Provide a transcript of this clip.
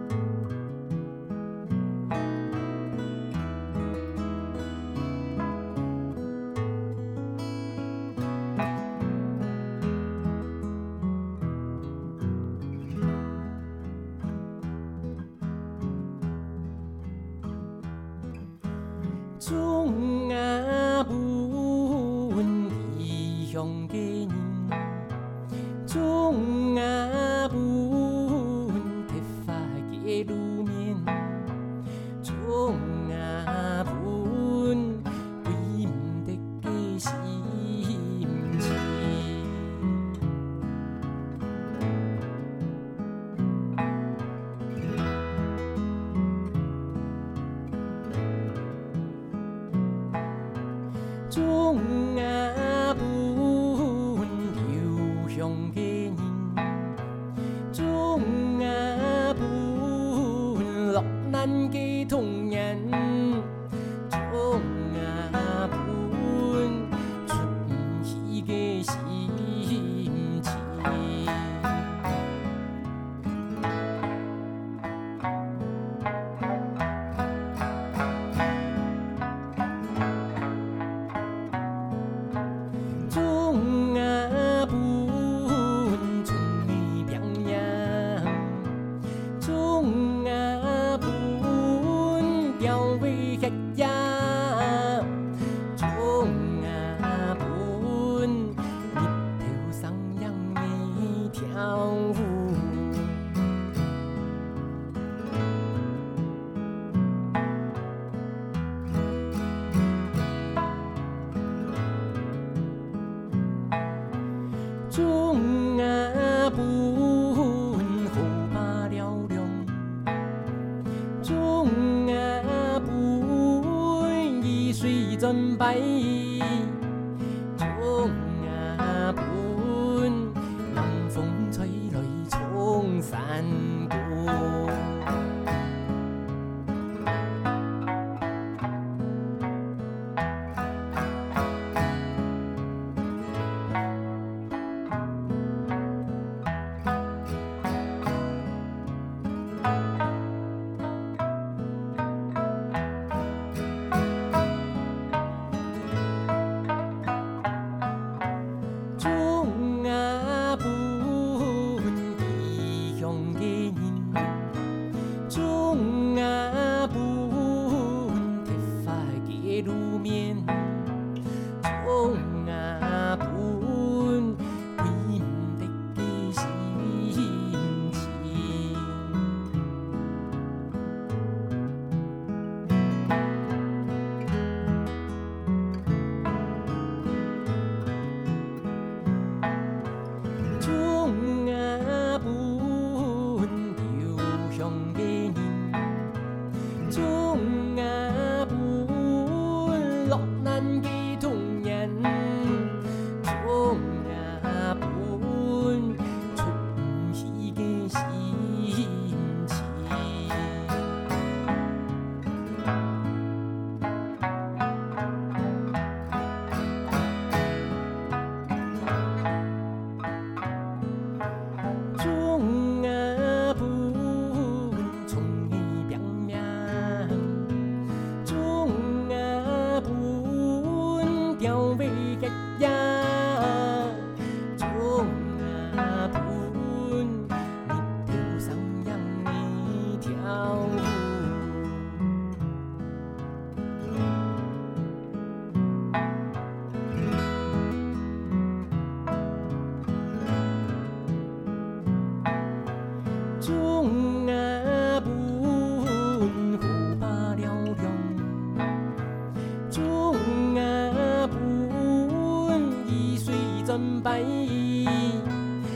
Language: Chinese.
总啊阮异乡的人，总啊阮铁发的路面，总啊阮为毋得的心情。总啊阮流向的人，总啊阮落难的童年，总啊阮出不起的心情。总啊阮村里边呀，总啊阮调味客呀，总啊阮日头上扬的跳舞。中啊本好把了量，中啊本易水准备，中啊本南风吹来冲山歌。总啊本异乡的人，总啊本铁发的路面，总啊本为唔得的心情。总啊本流向的人，总啊本落难的童年，总啊本出不起的心情。总啊本从你边呀，总啊本调味个呀，总啊本日头上扬你跳舞。真白衣。